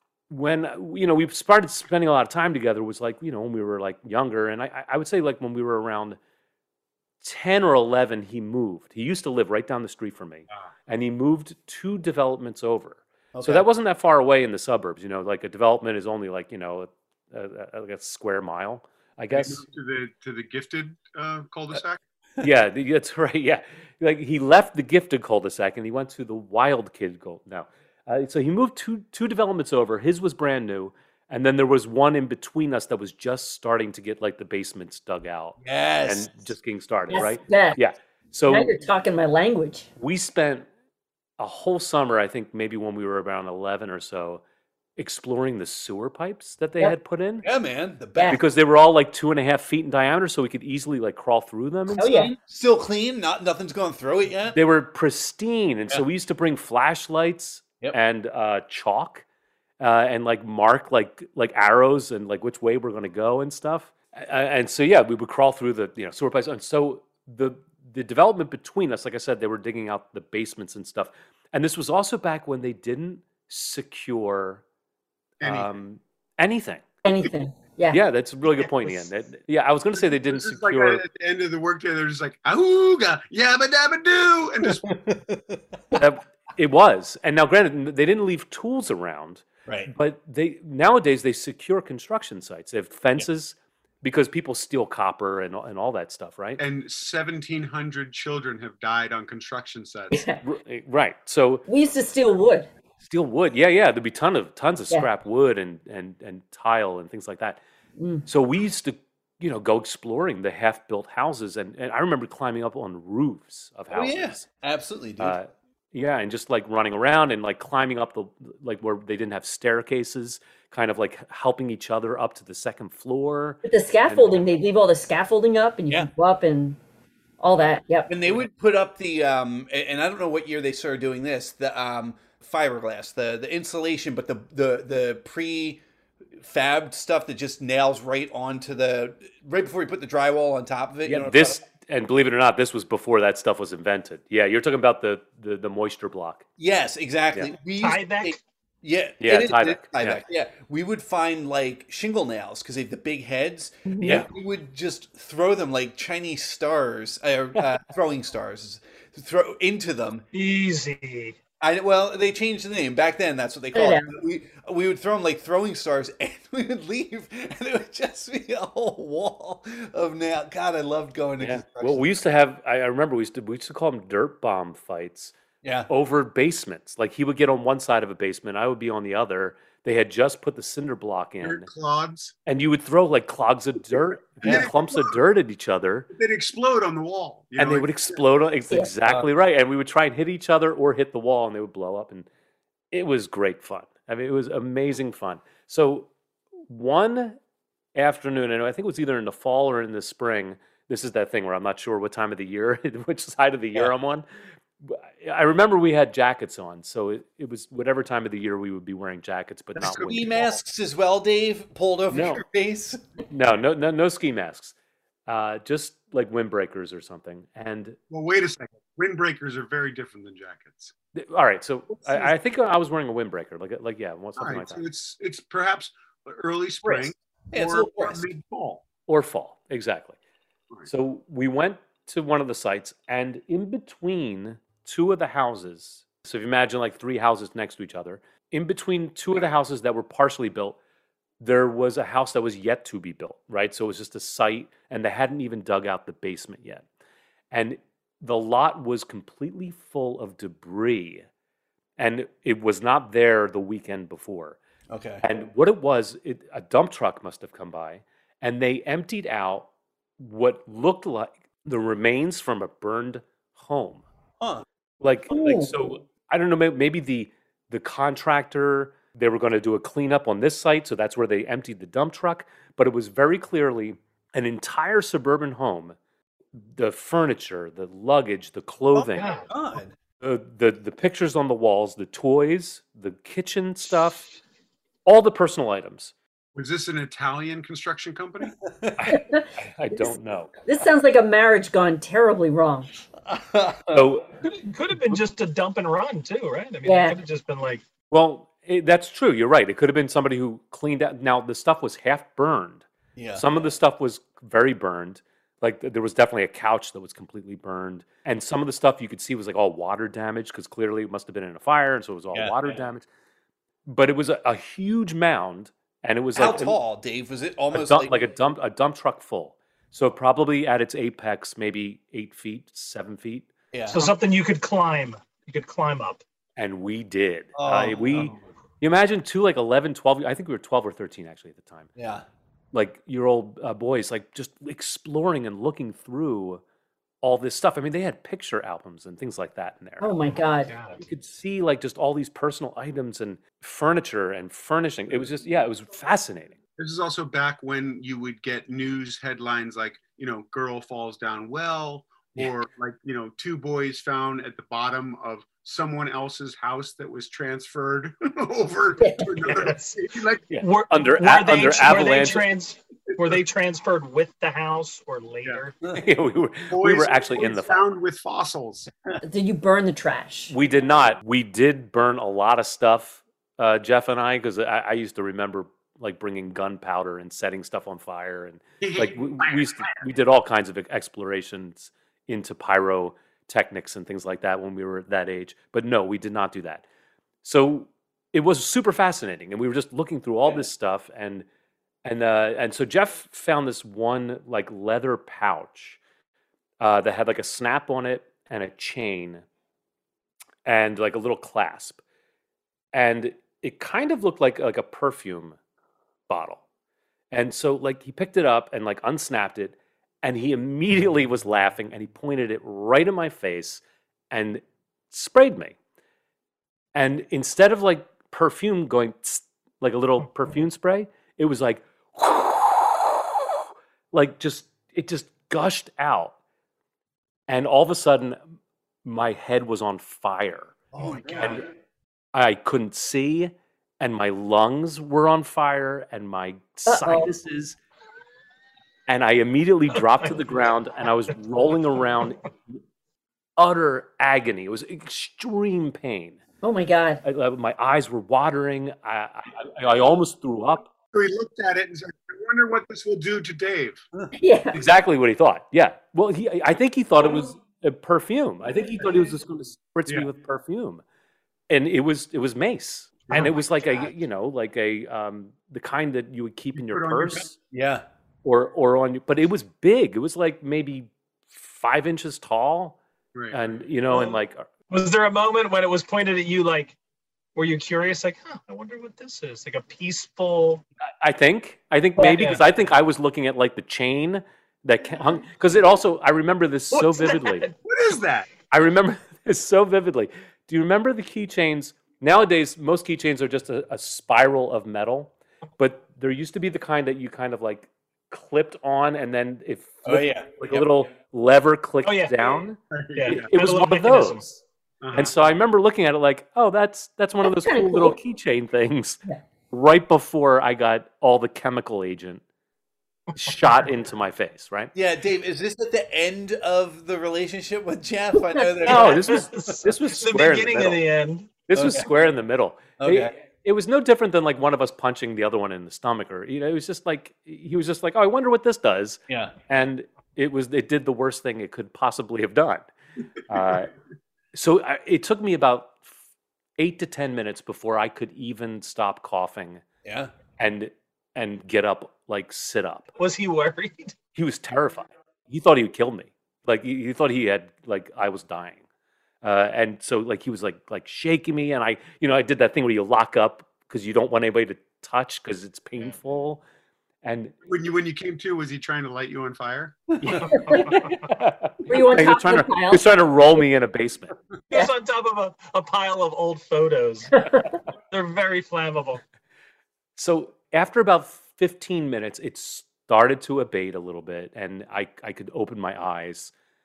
when uh, you know we started spending a lot of time together was like you know when we were like younger and i I- i would say like when we were around 10 or 11 he moved he used to live right down the street from me Ah. and he moved two developments over Okay. so that wasn't that far away in the suburbs you know like a development is only like you know a, a, a, like a square mile i Did he guess move To the, to the gifted uh, cul-de-sac? yeah, the- that's right. Yeah, like he left the gifted cul-de-sac and he went to the wild kid cul. No, uh, so he moved two two developments over. His was brand new, and then there was one in between us that was just starting to get like the basements dug out yes. and just getting started, Yes, right? Beth. So now you're talking my language. we spent a whole summer, I think maybe when we were around 11 or so, exploring the sewer pipes that they Yep. had put in Yeah, man. The Yeah. back because they were all like two and a half feet in diameter, so we could easily like crawl through them. And Oh, stuff. yeah. still clean. Not nothing's gone through it yet. They were pristine, and so Yeah. we used to bring flashlights Yep. and uh, chalk uh, and like mark like like arrows and like which way we're going to go and stuff. A- a- And so yeah, we would crawl through the you know sewer pipes, and so the the development between us, like I said, they were digging out the basements and stuff. And this was also back when they didn't secure Any- um, anything. Anything. Yeah. Yeah, that's a really good point, Ian. Yes. That- yeah, I was going to say they didn't It's just like secure at the end of the workday, they're just like, ahooga, yabba dabba doo, and just that. It was, and now granted, n- they didn't leave tools around, right. but they nowadays they secure construction sites. They have fences because people steal copper and all- and all that stuff, right? and 1700 children have died on construction sets. R- eh, right. So We used to steal wood. steal wood. Yeah, yeah. There'd be ton of tons of Yeah. scrap wood and and and tile and things like that. Mm. So we used to. You know, go exploring the half-built houses, and, and I remember climbing up on roofs of Oh houses. yeah, absolutely, dude. Uh, yeah, and just like running around and like climbing up the like where they didn't have staircases, kind of like helping each other up to the second floor. With the scaffolding, they leave all the scaffolding up and you Yeah. can go up and all that. Yep. when they would put up the um, a- and I don't know what year they started doing this, the um, fiberglass, the the insulation, but the the the pre fabbed stuff that just nails right onto the right before you put the drywall on top of it. you know what I'm this talking- and believe it or not, this was before that stuff was invented. Yeah, you're talking about the the, the moisture block. yes, exactly. We used to Tyvek? take- yeah, Yeah, it is- it is Tyvek, yeah. Tyvek, Yeah. we would find like shingle nails because they have the big heads. and Yeah. we would just throw them like Chinese stars, uh, uh, throwing stars, throw into them, Easy. I well, they changed the name back then. That's what they Yeah. called it. We we would throw them like throwing stars, and we would leave, and it would just be a whole wall of nail. God, I loved going to. Yeah. construction. Well, we used to have. I, I remember we used to we used to call them dirt bomb fights. yeah, over basements. Like he would get on one side of a basement, I would be on the other. They had just put the cinder block in, Dirt clods and you would throw like clogs of dirt, Yeah. and clumps of dirt at each other, that explode on the wall. you and know, they would explode. on- It's Yeah. exactly right. And we would try and hit each other or hit the wall, and they would blow up. And it was great fun. I mean, it was amazing fun. So one afternoon, and I think it was either in the fall or in the spring. This is that thing where I'm not sure what time of the year, which side of the year Yeah. I'm on. But I I remember we had jackets on, so it, it was whatever time of the year we would be wearing jackets, but That's not gonna winter. ski masks as well, Dave pulled over No. your face. No, no, no, no ski masks. Uh, just like windbreakers or something. And Well, wait a second. Windbreakers are very different than jackets. th- all right, so season? I, I think I was wearing a windbreaker, like like yeah, well, All something right, like so that, it's it's perhaps early spring Yeah, it's a or, little or worse. mid fall. or fall, exactly. Right. So we went to one of the sites, and in between two of the houses, so if you imagine like three houses next to each other, in between two of the houses that were partially built, there was a house that was yet to be built, right? So it was just a site, and they hadn't even dug out the basement yet. And the lot was completely full of debris, and it was not there the weekend before. Okay, And what it was, it, a dump truck must have come by, and they emptied out what looked like the remains from a burned home. Huh. Oh. Like, like so. Ooh. I don't know. may- Maybe the the contractor they were going to do a cleanup on this site, so that's where they emptied the dump truck. But it was very clearly an entire suburban home. The furniture, the luggage, Oh, the clothing, God. God, the, Uh, the the pictures on the walls, the toys, the kitchen stuff, all the personal items. Was this an Italian construction company? I don't know. This sounds like a marriage gone terribly wrong. So, Could, could have been just a dump and run too, right? I mean, Yeah. it could have just been like, well, it, that's true. You're right. It could have been somebody who cleaned out. Now, the stuff was half burned. yeah, Some of the stuff was very burned. Like th- there was definitely a couch that was completely burned, and some of the stuff you could see was like all water damage because clearly it must have been in a fire, and so it was all Yeah, water yeah. damage. But it was a, a huge mound, and it was how like an- tall, Dave? Was it a almost dump, like, like a dump a dump truck full. So probably at its apex, maybe eight feet, seven feet. yeah? so something you could climb. You could climb up. and we did Oh, Uh, we no. you imagine two like 11 12 i think we were 12 or 13 actually at the time yeah, like your old uh, boys like just exploring and looking through all this stuff. I mean, they had picture albums and things like that in there. Oh my God. God. you could see like just all these personal items and furniture and furnishing. It was just yeah, it was fascinating. This is also back when you would get news headlines like, you know, girl falls down well, Yeah. or like, you know, two boys found at the bottom of someone else's house that was transferred over to another. Yes. Like, Yeah. Were, Under were a- they, under were they avalanche. trans- were they transferred with the house or later? we were we boys- were actually in boys the fire. found with fossils. Did you burn the trash? We did not. We did burn a lot of stuff, uh, Jeff and I, because I, I used to remember like bringing gunpowder and setting stuff on fire and like we, we used to, we did all kinds of explorations into pyrotechnics and things like that when we were that age but no we did not do that so it was super fascinating and we were just looking through all Yeah. this stuff and and uh and so jeff found this one like leather pouch uh that had like a snap on it and a chain and like a little clasp and it kind of looked like like a perfume bottle and so like he picked it up and like unsnapped it and he immediately was laughing and he pointed it right in my face and sprayed me. And instead of like perfume going tss, like a little perfume spray, it was like like just it just gushed out. And all of a sudden my head was on fire. Oh my God. I couldn't see, and my lungs were on fire, and my sinuses. And I immediately dropped to the ground, and I was rolling around in utter agony. It was extreme pain. Oh my God. I, I- my eyes were watering. I, I, I almost threw up. So he looked at it and said, I wonder what this will do to Dave. Yeah. Exactly what he thought. Yeah. Well, he, I- I think he thought it was a perfume. I think he thought he was just going to spritz me Yeah. with perfume, and it was it was mace. and Oh it was like a God. you know like a um the kind that you would keep in your put on your purse Yeah. or or on your but it was big it was like maybe five inches tall Right. and you know and like Was there a moment when it was pointed at you, like, were you curious, like, huh, I wonder what this is? Like a peaceful. I- i think i think Yeah, maybe yeah. because i think i was looking at like the chain that ca- hung because it also i remember this so What's vividly that? what is that? i remember this so vividly do you remember the keychains nowadays most keychains are just a, a spiral of metal but there used to be the kind that you kind of like clipped on and then it Oh flipped yeah. like a little lever clicked Oh, yeah. down. Yeah. Yeah. It Had a was little one of mechanism. those. Uh-huh. And so I remember looking at it like, oh, that's that's one of those That's cool, kinda little cool. keychain things. Yeah. Right before I got all the chemical agent shot into my face, right? Yeah, Dave, is this at the end of the relationship with Jeff? I know that. No, Oh, this was this was the square in the beginning middle. and the end. this was Okay. square in the middle. It- Okay. It, was no different than like one of us punching the other one in the stomach, or you know, it was just like he was just like, oh, I wonder what this does. Yeah. and it was it did the worst thing it could possibly have done. Uh, so I, it took me about eight to ten minutes before I could even stop coughing Yeah. and and get up like sit up. Was he worried? He was terrified. He thought he would kill me. Like he, he thought he had like I was dying. Uh, and so like he was like like shaking me and I you know I did that thing where you lock up because you don't want anybody to touch because it's painful and when you when you came to, was he trying to light you on fire? Were you on He was top of trying the to- he pile? was trying to roll me in a basement. He was on top of a, a pile of old photos. They're very flammable. So after about 15 minutes, it started to abate a little bit, and I, I could open my eyes.